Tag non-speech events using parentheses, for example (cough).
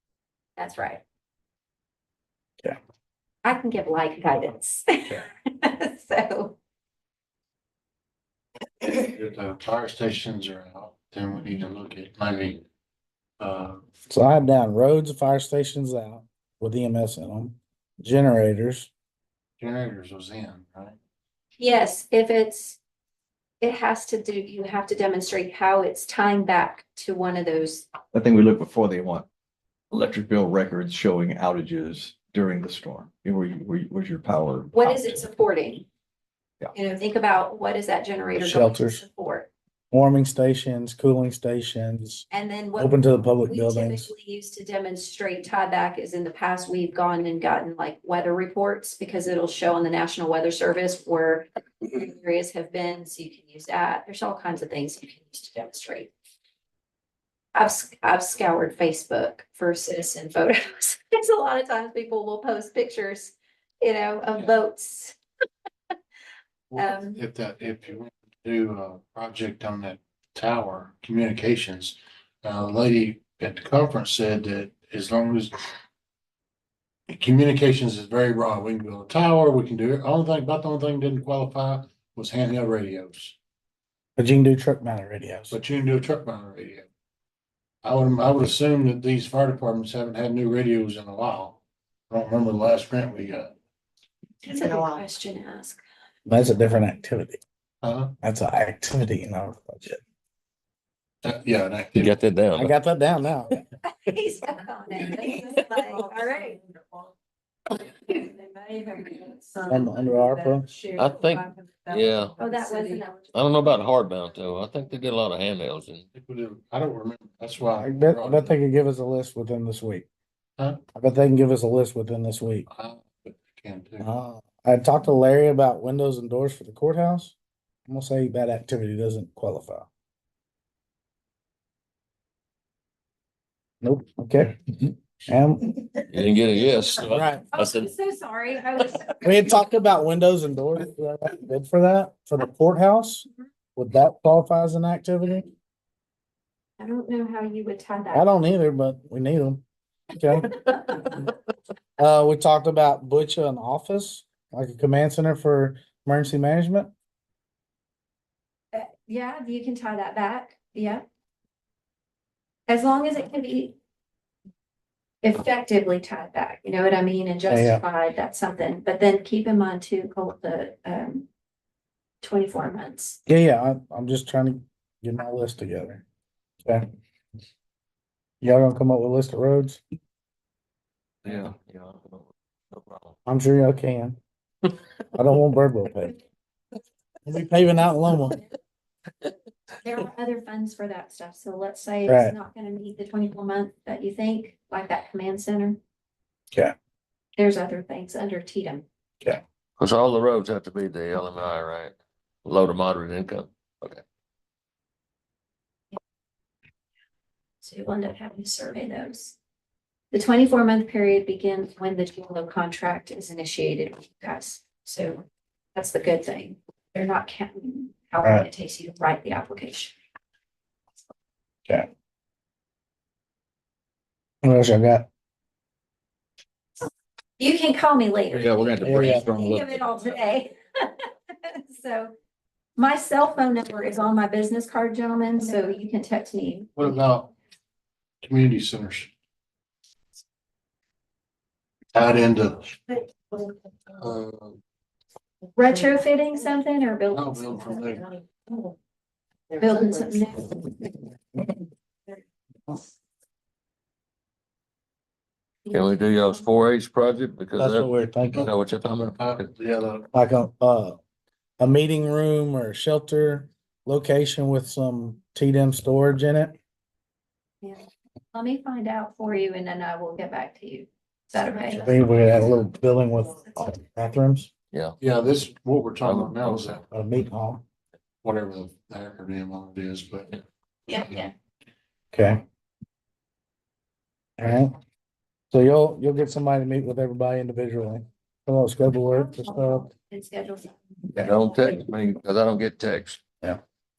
That's right. Yeah. I can give like guidance. (laughs) So, If the fire stations are out, then we need to look at maybe, uh, So I have down roads, fire stations out with EMS in them, generators. generators was in, right? yes, if it's, it has to do, you have to demonstrate how it's tying back to one of those. I think we look before they want electric bill records showing outages during the storm. Where, you- where, you- where's your power? What is it out? supporting? Yeah. You know, think about what is that generator going to Shelters. support? warming stations, cooling stations, And then what open to the public we buildings. typically use to demonstrate tieback is in the past, we've gone and gotten like weather reports because it'll show on the National Weather Service where Mm-hmm. areas have been, so you can use that. There's all kinds of things you can use to demonstrate. I've, sc- I've scoured Facebook for citizen (laughs) photos. There's a lot of times people will post pictures, you know, of boats. Um, If that, if you want to do a project on that tower, communications, uh, the lady at the conference said that as long as communications is very broad, we can build a tower, we can do it, only thing, about the only thing didn't qualify was handheld radios. But you can do truck mounted radios. But you can do a truck mounted radio. I would, I would assume that these fire departments haven't had new radios in a while. I don't remember the last grant we got. That's a good question to ask. That's a different activity. Uh, That's an activity in our budget. uh, yeah, and I You got that I down. got that down now. He's stuck on it. Like, All right. Under- under ARPA? I think- yeah. Oh, that wasn't. I don't know about hardbound though. I think they get a lot of handhelds and think we do- I don't remember. That's I why. bet, I bet they could give us a list within this week. Huh? I bet they can give us a list within this week. I Can too. Uh, I talked to Larry about windows and doors for the courthouse. I'm gonna say that activity doesn't qualify. Nope, okay. Um, you didn't get a yes. so I- right, I said, so sorry. I was. we had talked about windows and doors, we had a bid for that, for the courthouse. Would that qualify as an activity? I don't know how you would tie that. I don't either, but we need them. Okay, uh, we talked about butcher and office, like a command center for emergency management. Yeah, you can tie that back. Yeah. As long as it can be effectively tied back, you know what I mean, and yeah. justified, that's something. But then keep in mind too, Colt, the um twenty-four months. Yeah, yeah, I, I'm just trying to get my list together. Okay. Y'all gonna come up with a list of roads? Yeah. yeah, no- no problem. I'm sure y'all can. I don't want Birdwell paved. We'll be paving out in Loma. There are other funds for that stuff, so let's say Right. it's not gonna meet the twenty-four month that you think, like that command center. Okay. There's other things under Tatum. Cause all the roads have to be the LMI, right? Low to moderate income. So you'll end up having to survey those. The twenty-four month period begins when the GLO contract is initiated with you guys, so that's the good thing. They're not counting how long it takes you to write the application. What else y'all got? You can call me later. Yeah, we're gonna have to Yeah, yeah. brainstorm a Think of it all little. today. (laughs) So my cell phone number is on my business card, gentlemen, so you can text me. What about community centers? Tied into, uh, Retrofitting something or I'll building? build something? from there. Building something new? Can we do y'all's four H project? Because That's what that's, we're you thinking, know what you're talking about. Uh, Yeah, the- like a, uh, a meeting room or a shelter location with some T-Dem storage in it. Let me find out for you and then I will get back to you. Is that okay? I think we had a little building with uh, bathrooms, yeah, this, what we're talking about now is that, a meeting hall. whatever the acronym on it is, but. Yeah, yeah. Okay. All right. So you'll, you'll get somebody to meet with everybody individually. Come on, scope of work, just, uh, And schedule. something. Don't text me, cause I don't get text. phone